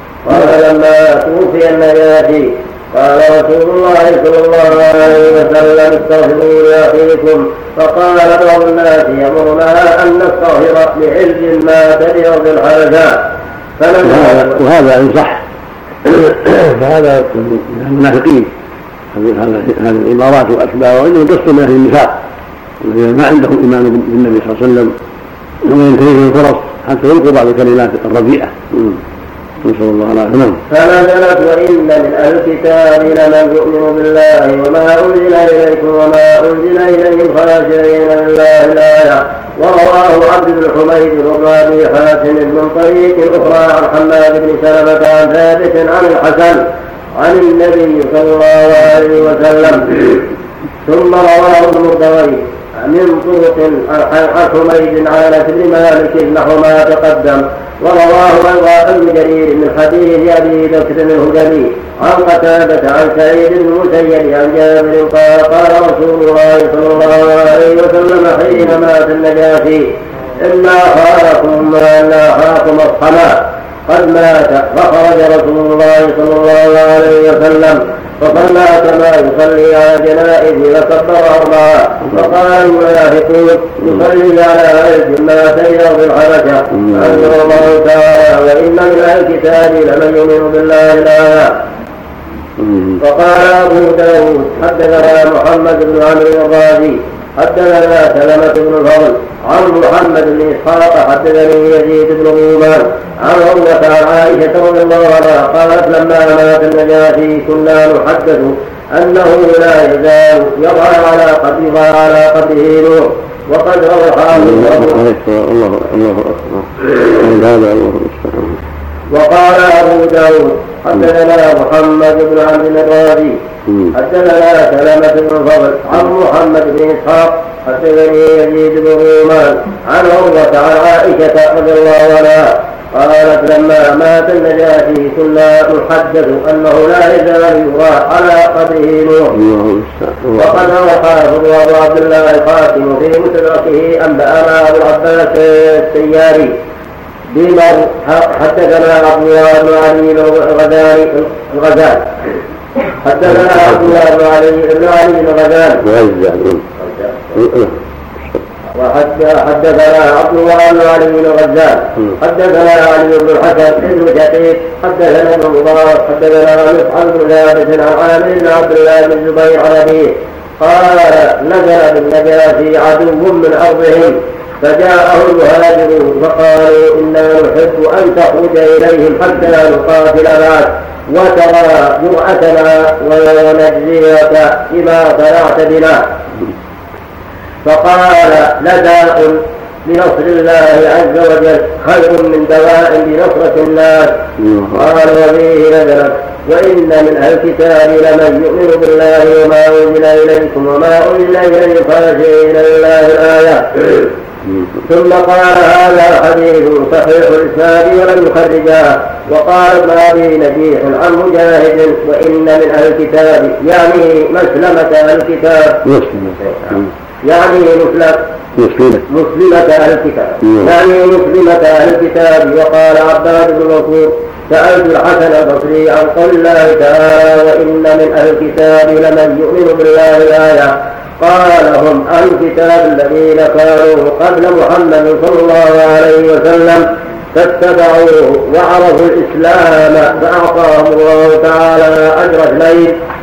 قال لما توفي النجاشي قال رسول الله صلى الله عليه وسلم استغفروا لأخيكم. فقال بعض الناس يامرنا أن نستغفر لعز ما تبعض الحاجات وهذا إن صح. فهذا من المنافقين. هذه الإمارات واتباعها وإنهم قصد من أهل النفاق. الذين ما عندهم إيمان بالنبي صلى الله عليه وسلم وينتهي الفرص حتى يلقوا بعض الكلمات الرديئه نسأل الله العافية. نعم. فنزلت وإن من أهل الكتاب لمن يؤمن بالله وما أنزل إليكم وما أنزل إليهم خاشعين لله الآية. ورواه عبد بن حميد وابن حاتم من طريق أخرى عن حماد بن سلمة عن ثابت عن الحسن عن النبي صلى الله عليه وسلم. ثم رواه ابن من طرق عن حميد عن انس بن مالك نحو ما تقدم. ورواه أيضا ابن جرير من حديث أبي بكر الهدني عن قتادة عن سعيد بن المسيب عن جابر قال قال رسول الله صلى الله عليه وسلم حين مات النجاشي إنا خالكم وإنا أخاكم الصلاة قد مات فخرج رسول الله صلى الله عليه وسلم فصلى كما يصلي على جنائزه فكبر أربعة. فقال المنافقون يصلي على عز ما سير في الحبشة أنزل الله تعالى وإن من أهل الكتاب لمن يؤمن بالله الآية فقال أبو داود حدثنا محمد بن عمرو الرازي حدثنا سلمة بن الفضل عن محمد بن إسحاق حدثني يزيد بن غومان عن عروة عن عائشة رضي الله عنها قالت لما مات النجاشي كنا نحدث أنه لا يزال يضع على قبره على قبره نور. وقد روى الله الله الله وقال أبو داود حدثنا محمد بن عبد الرازي حدثنا سلمة بن الفضل عن محمد بن إسحاق حدثني يزيد بن رومان عن عروة عن عائشة رضي الله عنها قالت لما مات النجاشي كنا نحدث أنه لا يزال يرى على قبره نور. وقد روى حافظ أبو عبد الله القاسم في مستدركه انبانا أبو العباس السياري بمر حدثنا عبد الله بن علي الغزالي الغزال حدثنا عبد الله بن علي بن علي الغزال وحدثنا عبد الله بن علي بن غزال حدثنا علي بن الحسن بن شقيق. حدثنا ابن مبارك حدثنا مسعد بن ثابت عن عامر بن عبد الله بن الزبير عن قال نزل بالنجاشي عدو من أرضهم. فجاءه المهاجرون فقالوا إنا نحب أن تخرج إليهم حتى نقاتل معك وترى جرأتنا ونجزيك بما صنعت بنا. فقال لداء بنصر الله عز وجل خير من دواء بنصرة الناس قال وفيه نزلت وإن من أهل الكتاب لمن يؤمن بالله وما أنزل إليكم وما أنزل إليكم خاشعين لله الآية. ثم قال هذا حديث صحيح الإسناد ولم يخرجاه وقال ابن أبي نجيح عن مجاهد وإن من أهل الكتاب يعني مسلمة أهل الكتاب. يعني مسلم مسلمة. مسلمة أهل الكتاب. يعني مسلمة أهل الكتاب. وقال عباد بن منصور سألت الحسن البصري عن قول الله تعالى وإن من أهل الكتاب لمن يؤمن بالله الآية. قال هم أهل الكتاب الذين كانوا قبل محمد صلى الله عليه وسلم فاتبعوه وعرفوا الإسلام فأعطاهم الله تعالى أجر اثنين